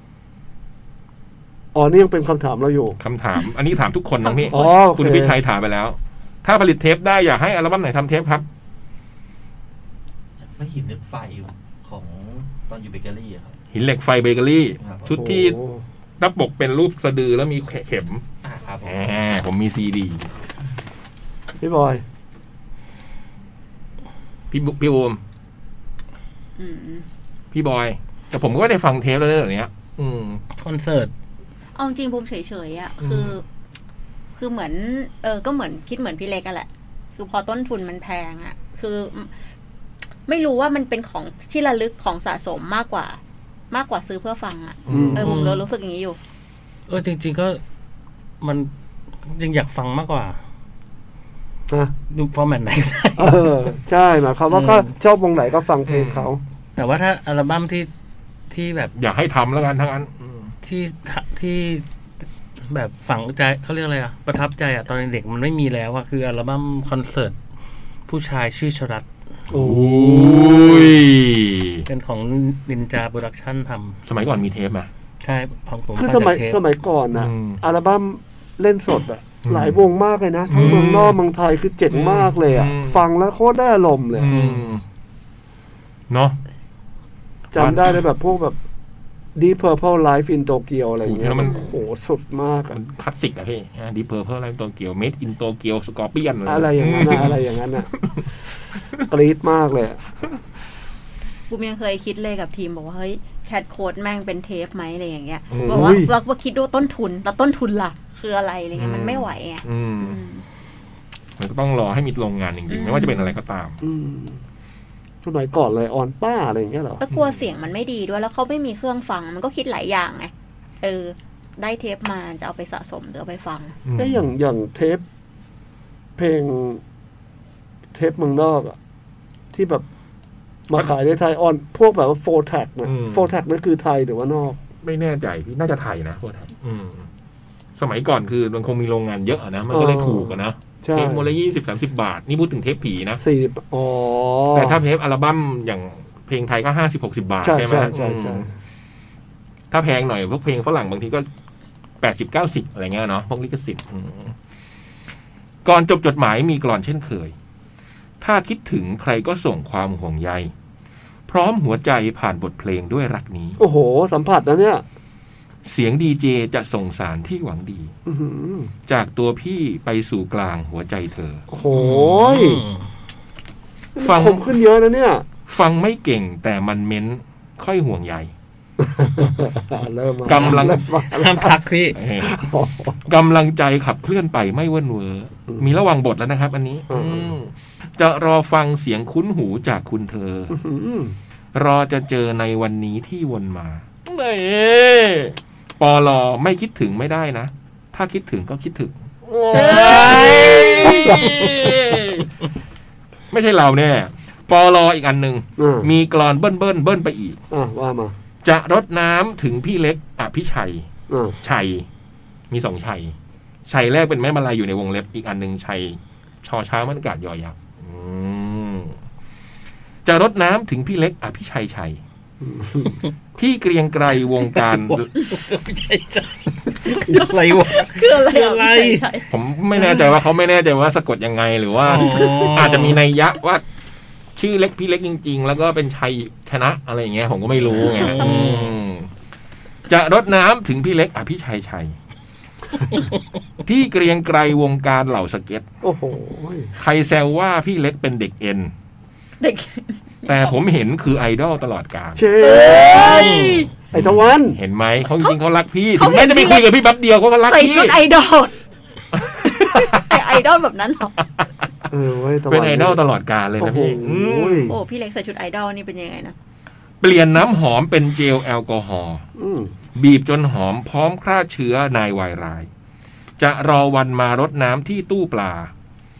อ๋อนี่ยังเป็นคำถามเราอยู่ คำถาม อันนี้ถามทุกคนน้องพี่ อ๋อโอเค คุณพิชัยถามไปแล้ว ถ้าผลิตเทปได้อยากให้อัลบั้มไหนทำเทปครับ ไม่หินนึกไฟของตอนอยู่เบเกอรี่อะครับ หินเหล็กไฟเบเกอรี่ ครับ ชุดที่ โอ้โห หน้าปกเป็นรูปสะดือแล้วมีเข็ม อ่าครับ แหมผมมีซีดี พี่บอย พี่บุ๊คพี่บูม อืม พี่บอย แต่ผมก็ได้ฟังเทปแล้วเรื่องนี้ยอืม คอนเสิร์ต เอาจริงภูมิเฉยๆอะคืออคือเหมือนเออก็เหมือนคิดเหมือนพี่เล็กอะแหละ คือพอต้นทุนมันแพงอะคืออืมไม่รู้ว่ามันเป็นของที่ระลึกของสะสมมากกว่า มากกว่าซื้อเพื่อฟังอะ อืม เออผม อืม รู้สึกอย่างนี้อยู่ เออจริง ๆก็มันยังอยากฟังมากกว่า ฮะ ดูฟอร์แมตไหนก็ ได้ เออใช่หมายความว่า อืม ก็ชอบวงไหนก็ฟังเพลงเขา แต่ว่าถ้าอัลบั้มที่ที่แบบ อยากให้ทำแล้วกันทั้งนั้นอืม ที่ที่แบบฝังใจเขาเรียกอะไรอะประทับใจอะตอนเด็กๆมันไม่มีแล้วอะคืออัลบั้มคอนเสิร์ตผู้ชายชื่อชรัต โอ้ โอ้ โห ย เป็นของนินจาโปรดักชั่นท สมัยก่อนมีเทปไหม ำใช่ของผม คือ ฟั ส ง มัย จากเทป สมัยก่อนนะ อืม อัลบั้มเล่นสดอะ อืม หลายวงมากเลยนะ ทั้ง อืม เมืองนอกเมืองไทยคือเจ๋งมากเลยอะ อืม ฟังแล้วโคตรได้อารมณ์เลย อืมเนาะ จำได้เลยแบบพวกแบบ Deep Purple Live in Tokyo อะไรอย่างเงี้ โอ้โหที่นั้ ย นมัน โอ้โหสุดมาก มั อะ นคลาสสิกอะพี่ดีเพอร์เพอร์อะไรโตเกียวเมดอินโตเกียวสกอร์เปียน อะไรอย่างนั้นอะอะไรอย่างนั้นอะกรี๊ดมากเลยอะ บูมยังเคยคิดเลยกับทีมบอกว่าเฮ้ยแคดโค้ดแม่งเป็นเทปไหมอะไรอย่างเงี้ย อืม บอกว่า โย เราก็คิดดูต้นทุนแล้วต้นทุนล่ะ คืออะไรอะไรเงี้ยมันไม่ไหวไง อืม อืม มันก็ต้องรอให้มีโรงงานจริงๆ ไม่ว่าจะเป็นอะไรก็ตาม อืมสมัยก่อนเลยออนป้าอะไรอย่างเงี้ยเหรอ ก็กลัวเสียงมันไม่ดีด้วยแล้วเขาไม่มีเครื่องฟังมันก็คิดหลายอย่างไงเออ ได้เทปมาจะเอาไปสะสมหรือเอาไปฟัง ไอ้ยอย่างอย่างเทป เพลง เทปเมืองนอกอะที่แบบมาขายในไทยออน พวกแบบว่าโฟแท็กนะ อืม โฟแท็กนั่นคือไทยหรือว่านอก ไม่แน่ใจพี่น่าจะไทยนะพวกไทยอืม สมัยก่อนคือมันคงมีโรงงานเยอะอะนะ มันก็เลย เออ ถูกอะนะ ใช่ เทปโมดละยี่สิบสามสิบบาท นี่พูดถึงเทปผีนะ สี่สิบอ๋อ แต่ถ้าเทปอัลบั้มอย่างเพลงไทยก็ห้าสิบหกสิบาท ใช่ ใช่ไหม ใช่ใช่ใช่ อืมถ้าแพงหน่อยพวกเพลงฝรั่งบางทีก็แปดสิบเก้าสิบอะไรเงี้ยเนาะพวกลิขสิทธิ์อืมก่อนจบจดหมายมีกรอนเช่นเคย ถ้าคิดถึงใครก็ส่งความห่วงใย พร้อมหัวใจผ่านบทเพลงด้วยรักนี้ โอ้โห สัมผัสนะเนี่ย เสียงดีเจจะส่งสารที่หวังดี อื้อหือ จากตัวพี่ไปสู่กลางหัวใจเธอ โอ้โห ฟัง คมขึ้นเยอะนะเนี่ย ฟังไม่เก่งแต่มันเม้นค่อยห่ว งใย เริ่มมาก ำลัง เริ่มมา ห้ามทักพี่ เออกำลังใจขับเคลื่อนไปไม่เว่นเวอมีระหวังบทแล้วนะครับ อันนี้อืมจะรอฟังเสียงคุ้นหูจากคุณเธอ อื้อหือ รอจะเจอในวันนี้ที่วนมาเอ้ยปอลอไม่คิดถึงไม่ได้นะ ถ้าคิดถึงก็คิดถึงเอ้ยไม่ใช่เราแน่ปอลออีกอันหนึ่ง อ่ะ มีกรอนเบิ้ลเบิ้ลเบิ้ลไปอีก อ่ะว่ามา จะรดน้ำถึงพี่เล็กอภิชัย อ่ะ ชัย มีสองชัย ชัยแรกเป็นแม่มาลายอยู่ในวงเล็บอีกอันหนึ่งชัย ชอช้างมันกาดยอยักษ์อืมจะรดน้ำถึงพี่เล็กอภิชัยชัย พี่เกรียงไกรวงการ อะไรวะ คืออะไร คืออะไร ใช่ ผมไม่แน่ใจว่าเขาไม่แน่ใจว่าสะกดยังไงหรือว่า อาจจะมีนัยยะว่า ชื่อเล็กพี่เล็กจริง ๆ แล้วก็เป็นชัยชนะอะไรอย่างเงี้ยผมก็ไม่รู้ไงอืมจะรดน้ำถึงพี่เล็กอภิชัยชัย พี่เกรียงไกรวงการเหล่าสเก็ต โอ้โห ใครแซวว่าพี่เล็กเป็นเด็กเอ็น ๆเด็ก แต่ผมเห็นคือไอดอลตลอดกาล เชยไอ้ตะวัน เห็นไหมเขาจริงๆเขารักพี่ถึงแม้จะไปคุยกับพี่แป๊บเดียวเขาก็รัก ใส่ พี่ ชุดไอด อลใส่ไอดอลแบบนั้นเหรอ เออเว้ยตะวัน เป็นไอดอลตลอดกาลเลย โอ้ นะ โห พี่อืม โอ้พี่เล็กใส่ชุดไอดอลนี่เป็นยังไงนะ เปลี่ยนน้ำหอมเป็นเจลแอลกอฮอล์ อืม บีบจนหอมพร้อมฆ่าเชื้อนายวายร้าย จะรอวันมารดน้ำที่ตู้ปลา